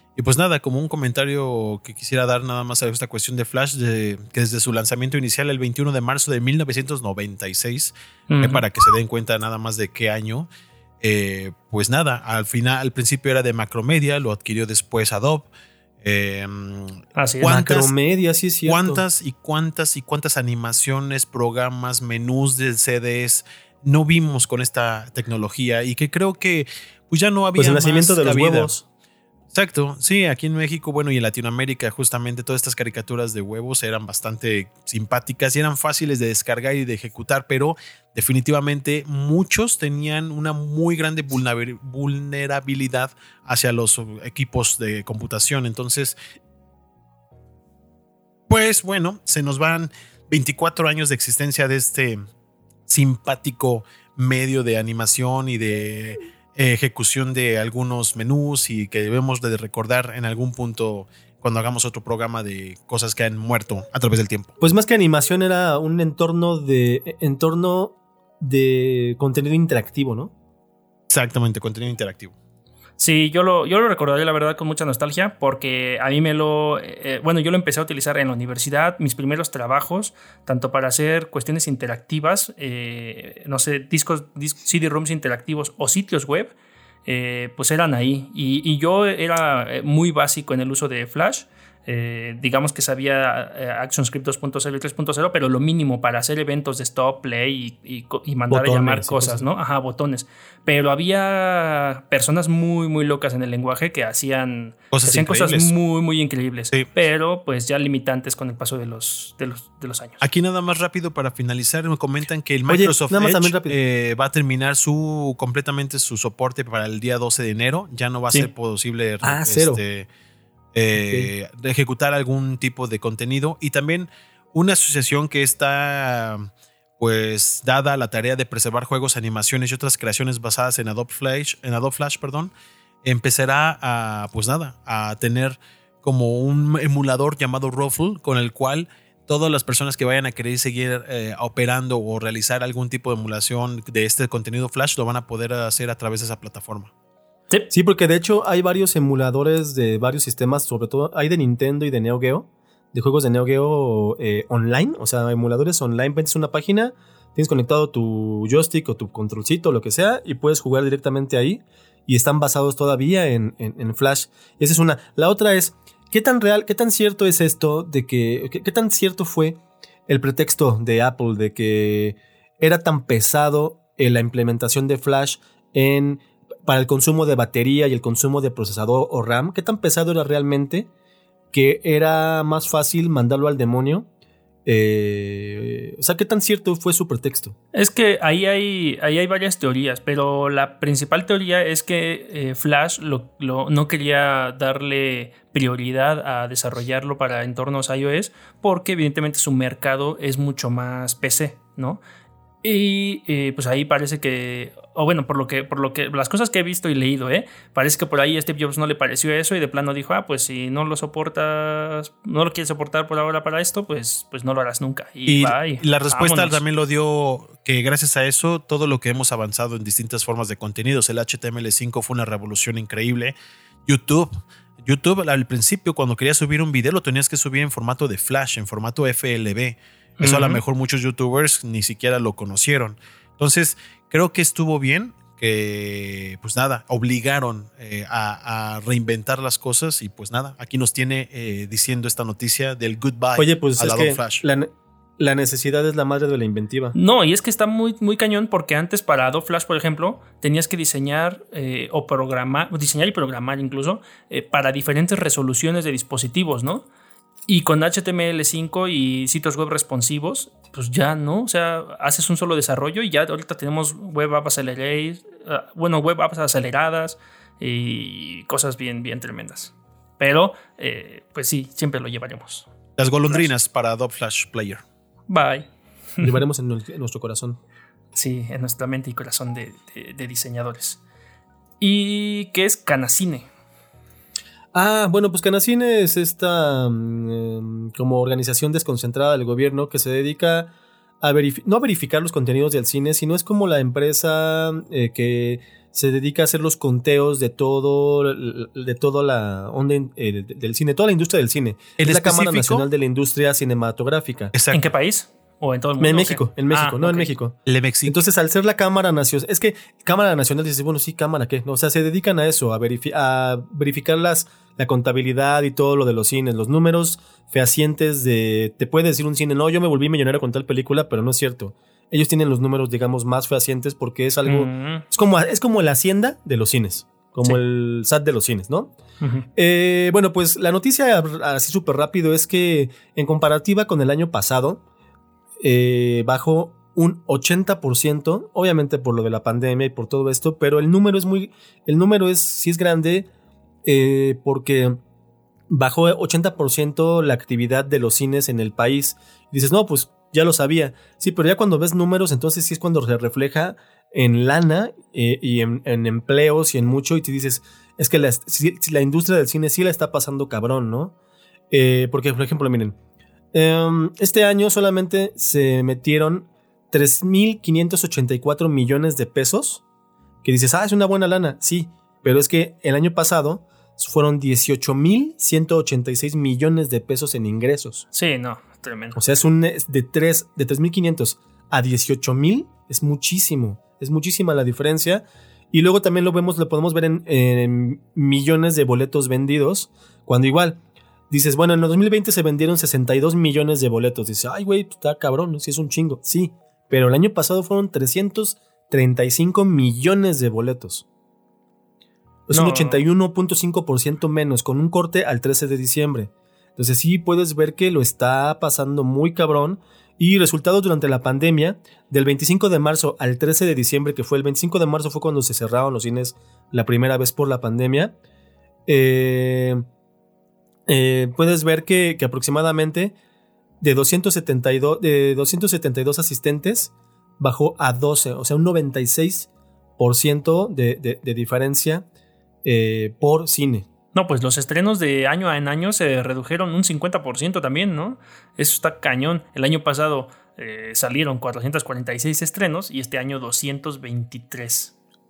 Y pues nada, como un comentario que quisiera dar nada más a esta cuestión de Flash, de, que desde su lanzamiento inicial el 21 de marzo de 1996, eh, para que se den cuenta nada más de qué año, eh, pues nada, al final, al principio era de Macromedia, lo adquirió después Adobe, eh, ¿Cuántas, sí es cierto. ¿Cuántas y cuántas y cuántas animaciones, programas, menús de CDs no vimos con esta tecnología? Y que creo que pues ya no había. Pues el nacimiento de los huevos. Exacto, sí, aquí en México, bueno, y en Latinoamérica, justamente todas estas caricaturas de huevos eran bastante simpáticas y eran fáciles de descargar y de ejecutar, pero definitivamente muchos tenían una muy grande vulnerabilidad hacia los equipos de computación. Entonces, pues bueno, se nos van 24 años de existencia de este simpático medio de animación y de ejecución de algunos menús y que debemos de recordar en algún punto cuando hagamos otro programa de cosas que han muerto a través del tiempo. Pues más que animación era un entorno de entorno de contenido interactivo, ¿no? Exactamente, contenido interactivo. Sí, yo lo, yo lo recordaré la verdad con mucha nostalgia porque a mí me lo... Eh, bueno, yo lo empecé a utilizar en la universidad, mis primeros trabajos, tanto para hacer cuestiones interactivas, eh, no sé, discos, CD-ROMs interactivos o sitios web, eh, pues eran ahí. Y, yo era muy básico en el uso de Flash. Eh, digamos que sabía eh, ActionScript 2.0 y 3.0, pero lo mínimo para hacer eventos de stop, play y, mandar a llamar cosas, ¿no? Ajá, botones. Pero había personas muy, muy locas en el lenguaje que hacían cosas, hacían cosas muy, muy increíbles. Pero pues ya limitantes con el paso de los, de los, de los años. Aquí nada más rápido para finalizar, me comentan que el Microsoft Edge eh, va a terminar su completamente su soporte para el día 12 de enero. Ya no va a ser posible ah, cero. Eh, ejecutar algún tipo de contenido y también una asociación que está pues dada la tarea de preservar juegos, animaciones y otras creaciones basadas en Adobe Flash, en Adobe Flash, perdón, empezará a pues nada, a tener como un emulador llamado Ruffle con el cual todas las personas que vayan a querer seguir eh, operando o realizar algún tipo de emulación de este contenido Flash lo van a poder hacer a través de esa plataforma. Sí. porque de hecho hay varios emuladores de varios sistemas, sobre todo hay de Nintendo y de Neo Geo, de juegos de Neo Geo eh, online, o sea, emuladores online, vendes una página, tienes conectado tu joystick o tu controlcito, lo que sea, y puedes jugar directamente ahí, y están basados todavía en, Flash. esa es una. La otra es, ¿qué tan real, qué tan cierto es esto de que, qué tan cierto fue el pretexto de Apple de que era tan pesado la implementación de Flash en para el consumo de batería y el consumo de procesador o RAM, qué tan pesado era realmente que era más fácil mandarlo al demonio. Eh, o sea, ¿qué tan cierto fue su pretexto? Es que ahí hay, ahí hay varias teorías, pero la principal teoría es que eh, Flash no quería darle prioridad a desarrollarlo para entornos iOS porque evidentemente su mercado es mucho más PC, ¿no? Y eh, pues ahí parece que, o bueno, por lo que, por lo que, las cosas que he visto y leído, ¿eh? Parece que por ahí a Steve Jobs no le pareció eso y de plano dijo, ah, pues si no lo soportas, no lo quieres soportar por ahora para esto, pues, pues no lo harás nunca. Y, la respuesta también lo dio que gracias a eso, todo lo que hemos avanzado en distintas formas de contenidos, el HTML5 fue una revolución increíble. YouTube, YouTube al principio cuando querías subir un video lo tenías que subir en formato de Flash, en formato FLB. Eso a lo mejor muchos youtubers ni siquiera lo conocieron. Entonces, creo que estuvo bien que, pues nada, obligaron eh, a, reinventar las cosas y pues nada, aquí nos tiene eh, diciendo esta noticia del goodbye Oye, pues es que Flash. La, necesidad es la madre de la inventiva. No, y es que está muy, muy cañón porque antes para Adobe Flash, por ejemplo, tenías que diseñar eh, o programar, diseñar y programar incluso para diferentes resoluciones de dispositivos, ¿no? Y con HTML5 y sitios web responsivos, pues ya no, o sea, haces un solo desarrollo y ya ahorita tenemos web apps aceleradas, ah, bueno, web apps aceleradas y cosas bien, bien tremendas. Pero, eh, pues sí, siempre lo llevaremos. Las golondrinas para Adobe Flash Player. Bye. Llevaremos en, nuestro corazón. Sí, en nuestra mente y corazón de, de diseñadores. ¿Y qué es Canacine? Ah, bueno, pues Canacine es esta mm, em, como organización desconcentrada del gobierno que se dedica a no a verificar los contenidos del cine, sino es como la empresa eh, que se dedica a hacer los conteos de todo, de toda la onda eh, del cine, toda la industria del cine. Es la Cámara Nacional de la Industria Cinematográfica. ¿En qué país? ¿O en todo el mundo? En México, en México, ah, no en México. Entonces, al ser la Cámara Nacional, es que Cámara Nacional dice, bueno, sí, Cámara, ¿qué? O sea, se dedican a eso, a, a verificar las, la contabilidad y todo lo de los cines, los números fehacientes de, te puede decir un cine, no, yo me volví millonario con tal película, pero no es cierto. Ellos tienen los números, digamos, más fehacientes porque es algo, mm. es, como, es como la hacienda de los cines, como el SAT de los cines, ¿no? Eh, bueno, pues la noticia así súper rápido es que en comparativa con el año pasado, eh, bajó un 80%, obviamente por lo de la pandemia y por todo esto, pero el número es muy, el número es, sí es grande, eh, porque bajó 80% la actividad de los cines en el país. dices, no, pues ya lo sabía. Sí, pero ya cuando ves números, entonces sí es cuando se refleja en lana eh, y en, empleos y en mucho, y te dices, es que la, la industria del cine sí la está pasando cabrón, ¿no? porque, por ejemplo, miren, Em, este año solamente se metieron 3.584 millones de pesos. Que dices, ah, es una buena lana. Sí, pero es que el año pasado fueron 18.186 millones de pesos en ingresos. Sí, no, tremendo. O sea, es un de 3 de 3.500 a 18.000 es muchísimo. Es muchísima la diferencia. Y luego también lo vemos, lo podemos ver en, en millones de boletos vendidos. Cuando igual dices, bueno, en el 2020 se vendieron 62 millones de boletos. Dices, ay, güey, pues, está cabrón, sí es un chingo. Sí, pero el año pasado fueron 335 millones de boletos. Es un No. 81.5% menos, con un corte al 13 de diciembre. Entonces sí puedes ver que lo está pasando muy cabrón. Y resultados durante la pandemia, del 25 de marzo al 13 de diciembre, que fue el 25 de marzo fue cuando se cerraron los cines la primera vez por la pandemia, eh, eh, puedes ver que, aproximadamente de 272, de 272 asistentes bajó a 12, o sea, un 96% de, de, de diferencia eh, por cine. No, pues los estrenos de año en año se redujeron un 50% también, ¿no? Eso está cañón. El año pasado eh, salieron 446 estrenos y este año 223.